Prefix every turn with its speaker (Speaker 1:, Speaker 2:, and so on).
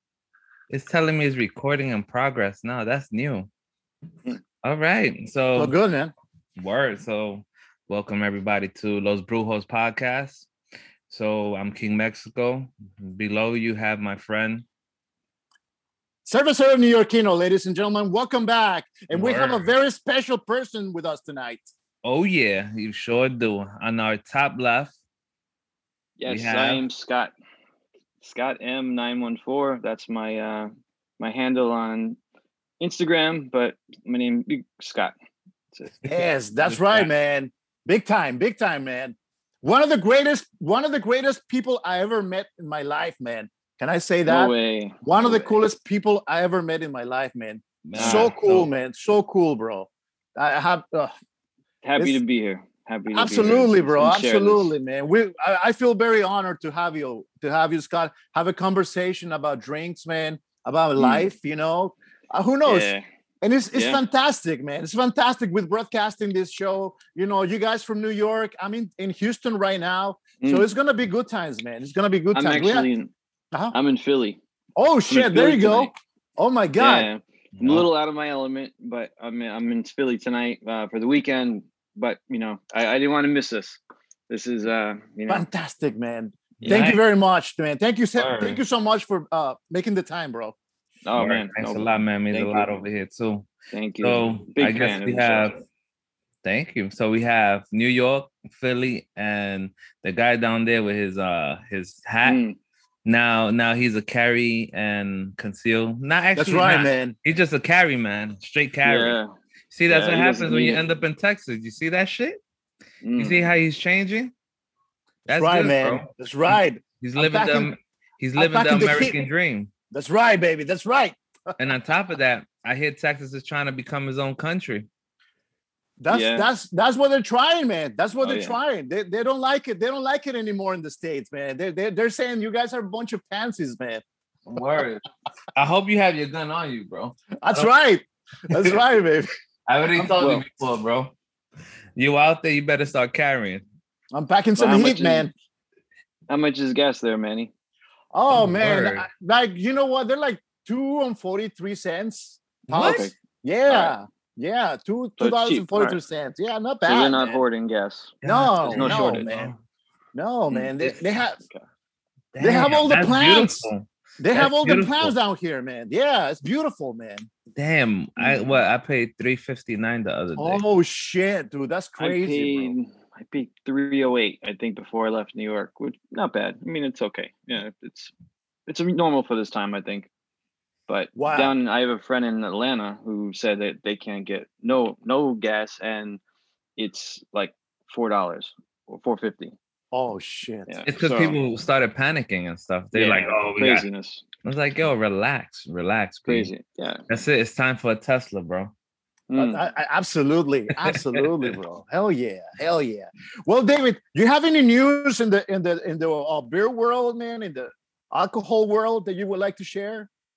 Speaker 1: It's telling me it's recording in progress. No, that's new.
Speaker 2: Hmm.
Speaker 1: All right. So
Speaker 3: Oh,
Speaker 2: Um,
Speaker 3: good, man.
Speaker 1: Word. So, welcome everybody to Los Brujos podcast. So, I'm King Mexico. Below you have my friend.
Speaker 3: Servicer of New Yorkino, ladies and gentlemen, welcome back. And we have a
Speaker 1: Word.
Speaker 3: very special person with us tonight.
Speaker 1: Oh, yeah, you sure do. On our top left,
Speaker 2: Yes, I
Speaker 1: have-
Speaker 2: am Scott. Scott M nine one four. That's my uh my handle on Instagram, but my name is Scott. That's it.
Speaker 3: Yes, that's
Speaker 1: Big
Speaker 3: right,
Speaker 1: time.
Speaker 3: man. Big time, big time, man. One of the greatest, one of the greatest people I ever met in my life, man. Can I say that?
Speaker 2: No way.
Speaker 3: one
Speaker 2: no
Speaker 3: of the
Speaker 2: way.
Speaker 3: coolest people I ever met in my life, man.
Speaker 1: Ah,
Speaker 3: so cool, man. So cool, bro. I have uh,
Speaker 2: Happy
Speaker 3: This-
Speaker 2: to be here. Happy. To
Speaker 3: absolutely,
Speaker 2: be here.
Speaker 3: bro.
Speaker 2: and share this.
Speaker 3: Absolutely, man. We I, I feel very honored to have you to have you, Scott. Have a conversation about drinks, man. About
Speaker 2: Mm.
Speaker 3: life, you know. Uh, who knows?
Speaker 2: Yeah.
Speaker 3: And it's it's
Speaker 2: Yeah.
Speaker 3: fantastic, man. It's fantastic with broadcasting this show. You know, you guys from New York. I'm in, in Houston right now, so
Speaker 2: Mm.
Speaker 3: it's gonna be good times, man. It's gonna be good
Speaker 2: I'm
Speaker 3: times. We have-
Speaker 2: actually. In,
Speaker 3: Uh-huh.
Speaker 2: I'm in Philly.
Speaker 3: oh
Speaker 2: I'm in
Speaker 3: shit! There
Speaker 2: Philly
Speaker 3: you go.
Speaker 2: tonight.
Speaker 3: Oh my god.
Speaker 2: Yeah.
Speaker 1: you
Speaker 2: I'm a
Speaker 1: know?
Speaker 2: little out of my element, but I'm in, I'm in Philly tonight uh, for the weekend. But you know, I, I didn't want to miss this. This is uh, you know,
Speaker 3: Fantastic, man.
Speaker 2: Yeah.
Speaker 3: Thank you very much, man. Thank you, so,
Speaker 1: Word.
Speaker 3: thank you so much for uh, making the time, bro.
Speaker 2: oh
Speaker 1: Word.
Speaker 2: man,
Speaker 1: Thanks
Speaker 2: no,
Speaker 1: a lot, man. Means
Speaker 2: Thank
Speaker 1: a lot
Speaker 2: you.
Speaker 1: over here, too.
Speaker 2: Thank you.
Speaker 1: So,
Speaker 2: Big
Speaker 1: I
Speaker 2: fan
Speaker 1: guess
Speaker 2: of Mm,
Speaker 1: we
Speaker 2: the show.
Speaker 1: have, thank you. So, we have New York, Philly, and the guy down there with his uh his hat.
Speaker 2: Mm.
Speaker 1: Now, now he's a carry and conceal. Not actually,
Speaker 3: That's right,
Speaker 1: not.
Speaker 3: man.
Speaker 1: He's just a carry man, straight carry.
Speaker 2: Yeah.
Speaker 1: See, that's
Speaker 2: Yeah,
Speaker 1: what
Speaker 2: he
Speaker 1: happens
Speaker 2: doesn't
Speaker 1: when you
Speaker 2: need
Speaker 1: end up in Texas. You see that shit? You
Speaker 2: Mm.
Speaker 1: see how he's changing?
Speaker 3: That's right,
Speaker 1: good,
Speaker 3: man.
Speaker 1: bro.
Speaker 3: That's right.
Speaker 1: He's
Speaker 3: I'm
Speaker 1: living
Speaker 3: back
Speaker 1: the
Speaker 3: in-
Speaker 1: Am- he's
Speaker 3: I'm
Speaker 1: living
Speaker 3: back
Speaker 1: the
Speaker 3: in the
Speaker 1: American
Speaker 3: heat.
Speaker 1: dream.
Speaker 3: That's right, baby. That's right.
Speaker 1: And on top of that, I hear Texas is trying to become his own country.
Speaker 3: That's
Speaker 2: Yeah.
Speaker 3: that's that's what they're trying, man. That's what
Speaker 2: Oh,
Speaker 3: they're
Speaker 2: yeah.
Speaker 3: trying. They, they don't like it. They don't like it anymore in the states, man. They they they're saying you guys are a bunch of pansies, man.
Speaker 1: Word. I hope you have your gun on you, bro.
Speaker 3: That's
Speaker 2: Oh.
Speaker 3: right. That's right, baby.
Speaker 1: I already
Speaker 2: I'm
Speaker 1: told
Speaker 2: well.
Speaker 1: you before, bro. You out there, you better start carrying.
Speaker 3: I'm packing
Speaker 2: Well,
Speaker 3: some
Speaker 2: how much
Speaker 3: heat,
Speaker 2: is-
Speaker 3: man.
Speaker 2: How much is gas there, Manny?
Speaker 3: Oh
Speaker 1: Mm,
Speaker 3: man,
Speaker 1: word.
Speaker 3: I- like you know what? They're like two and forty-three cents.
Speaker 1: What?
Speaker 3: pounds. Yeah, yeah, two
Speaker 2: So
Speaker 3: two
Speaker 2: it's
Speaker 3: dollars
Speaker 2: cheap.
Speaker 3: and forty-three cents. Yeah, not bad.
Speaker 2: so they're not
Speaker 3: man.
Speaker 2: hoarding gas.
Speaker 3: No,
Speaker 2: no
Speaker 3: no,
Speaker 2: shortage.
Speaker 3: man. No,
Speaker 2: Mm,
Speaker 3: man. They,
Speaker 2: it's-
Speaker 3: they have
Speaker 2: okay.
Speaker 3: They have all the
Speaker 1: that's
Speaker 3: plants.
Speaker 1: beautiful.
Speaker 3: they have
Speaker 1: That's
Speaker 3: all
Speaker 1: beautiful.
Speaker 3: the plans down here, man. Yeah, it's beautiful, man.
Speaker 1: Damn, I what I paid three fifty nine the other day.
Speaker 3: Mm. Oh shit, dude, that's
Speaker 2: I
Speaker 3: crazy.
Speaker 2: paid
Speaker 3: bro.
Speaker 2: I paid three oh eight, I think, before I left New York, which not bad. I mean, it's okay. Yeah, it's it's normal for this time, I think. But
Speaker 3: Wow.
Speaker 2: down, I have a friend in Atlanta who said that they can't get no no gas, and it's like four dollars or four fifty.
Speaker 3: Oh shit.
Speaker 2: Yeah,
Speaker 1: It's because
Speaker 2: so,
Speaker 1: people started panicking and stuff. They're
Speaker 2: yeah,
Speaker 1: like, "Oh, we got." Mm.
Speaker 2: craziness,
Speaker 1: I was like, "Yo, relax, relax, B.
Speaker 2: crazy, yeah.
Speaker 1: That's it. It's time for a Tesla, bro.
Speaker 2: Mm.
Speaker 1: hmm.
Speaker 3: I, I- absolutely, absolutely, bro. Hell yeah, hell yeah. Well, David, you have any news in the in the in the uh, beer world, man, in the alcohol world that you would like to share?